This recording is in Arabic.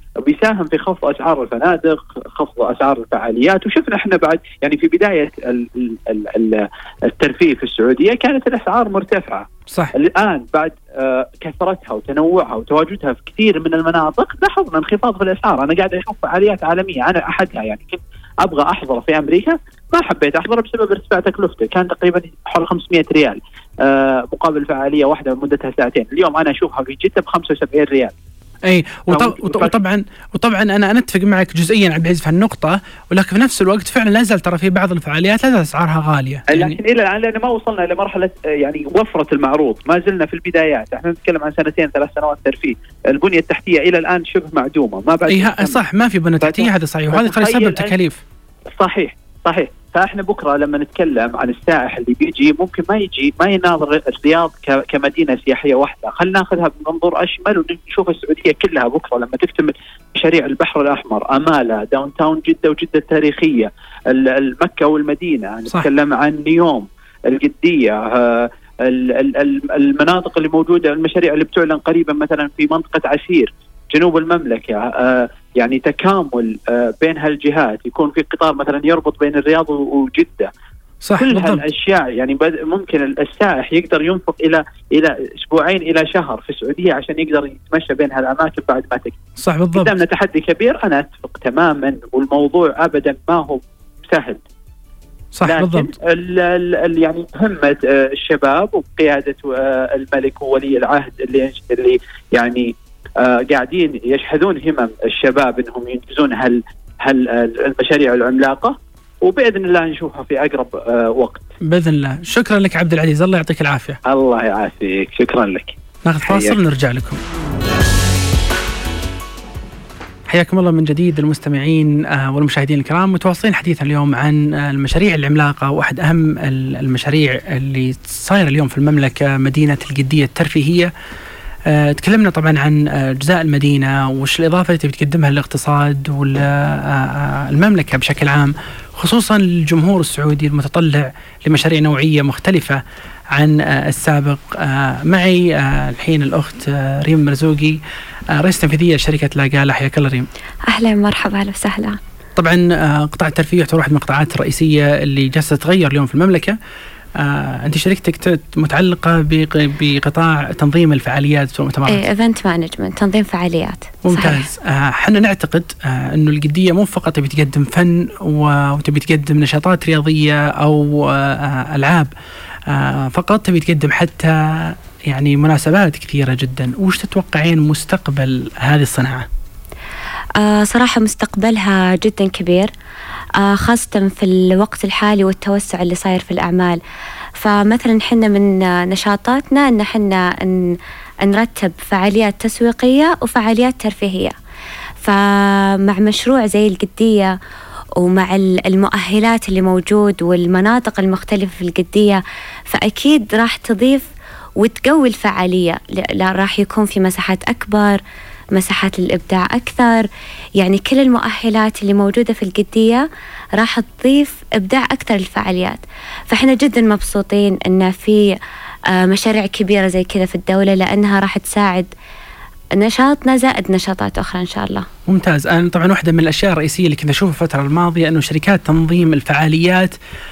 بيساهم في خفض أسعار الفنادق، خفض أسعار الفعاليات، وشفنا إحنا بعد يعني في بداية الترفيه في السعودية كانت الأسعار مرتفعة. صح الآن بعد آه، كثرتها وتنوعها وتواجدها في كثير من المناطق لاحظنا انخفاض في الأسعار، أنا قاعد أشوف فعاليات عالمية أنا أحدها يعني كنت أبغى احضره في أمريكا ما حبيت احضره بسبب ارتفاع تكلفته، كان تقريبا حول 500 ريال آه، مقابل فعالية واحدة مدتها ساعتين، اليوم أنا أشوفها في جده ب 75 ريال. أي وطبعا وطبعا أنا أنا أتفق معك جزئيا عبد العزيز في هالنقطة ولكن في نفس الوقت فعلا لا زال ترى في بعض الفعاليات لا زال أسعارها غالية يعني لكن إلى الآن لأن ما وصلنا لمرحله يعني وفرة المعروض ما زلنا في البدايات. إحنا نتكلم عن سنتين ثلاث سنوات ترفيه. البنية التحتية إلى الآن شبه معدومة ما بعد اي صح ما في بنية تحتية هذا صحيح وهذا ترى يسبب تكاليف. صحيح. صحيح. فاحنا بكرة لما نتكلم عن السائح اللي بيجي ممكن ما يجي ما يناظر الرياض كمدينة سياحية واحدة، خلينا ناخذها بمنظور أشمل ونشوف السعودية كلها بكرة لما تكتمل مشاريع البحر الأحمر، أمالة، داون تاون جدة وجدة التاريخية، المكه والمدينة، نتكلم عن نيوم، القديه، آه، المناطق اللي موجودة المشاريع اللي بتعلن قريبا مثلا في منطقة عسير جنوب المملكة آه، يعني تكامل آه، بين هالجهات. يكون في قطار مثلا يربط بين الرياض وجدة. صح كل هالأشياء يعني ممكن السائح يقدر ينفق إلى إلى أسبوعين إلى شهر في السعودية عشان يقدر يتمشى بين هالأماكن بعد ما تكتب صح بالضبط. قدامنا تحدي كبير أنا أتفق تماما والموضوع ابدا ما هو سهل. صح لكن بالضبط. ال ال يعني مهمة آه، الشباب وبقياده الملك وولي العهد اللي اللي يعني آه، قاعدين يشحذون همم الشباب إنهم ينجزون هال هال المشاريع العملاقة وبإذن الله نشوفها في أقرب آه، وقت. بإذن الله، شكرا لك عبد العزيز، الله يعطيك العافية. الله يعافيك، شكرا لك. ناخذ فاصل ونرجع لكم. حياكم الله من جديد المستمعين آه، والمشاهدين الكرام متواصلين حديثا اليوم عن المشاريع العملاقة وأحد أهم المشاريع اللي صايرة اليوم في المملكة مدينة القديه الترفيهية آه، تكلمنا طبعا عن آه، اجزاء المدينة وش الإضافة اللي بتقدمها للاقتصاد والمملكه آه، بشكل عام خصوصا الجمهور السعودي المتطلع لمشاريع نوعية مختلفة عن السابق. معي الحين الأخت ريم مرزوقي رئيس تنفيذية لشركه لاقاله حياك الله ريم. أهلا مرحبا أهلا وسهلا. طبعا قطاع الترفيه يعتبر واحد من القطاعات الرئيسية اللي جالسة تتغير اليوم في المملكة. آه أنت شركتك متعلقة بق- بقطاع تنظيم الفعاليات والمؤتمرات اي ايفنت مانجمنت تنظيم فعاليات. ممتاز. آه، إحنا نعتقد آه، إنه القديه مو فقط تبي تقدم فن وتبي تقدم نشاطات رياضية أو آه، ألعاب آه، فقط تبي تقدم حتى يعني مناسبات كثيرة جدا. وش تتوقعين مستقبل هذه الصناعة؟ آه صراحة مستقبلها جدا كبير آه خاصة في الوقت الحالي والتوسع اللي صاير في الأعمال. فمثلا حنا من نشاطاتنا أن حنا نرتب فعاليات تسويقية وفعاليات ترفيهية. فمع مشروع زي القدية ومع ال- المؤهلات اللي موجود والمناطق المختلفة في القدية فأكيد راح تضيف وتقوي الفعالية. راح يكون في مساحات أكبر مساحات للإبداع أكثر. يعني كل المؤهلات اللي موجودة في القدية راح تضيف إبداع أكثر للفعاليات. فإحنا جدا مبسوطين إن في آه، مشاريع كبيرة زي كذا في الدولة لأنها راح تساعد نشاطنا زائد نشاطات أخرى إن شاء الله. ممتاز. أنا طبعا واحدة من الأشياء الرئيسية اللي كنت أشوفها الفترة الماضية إنه شركات تنظيم الفعاليات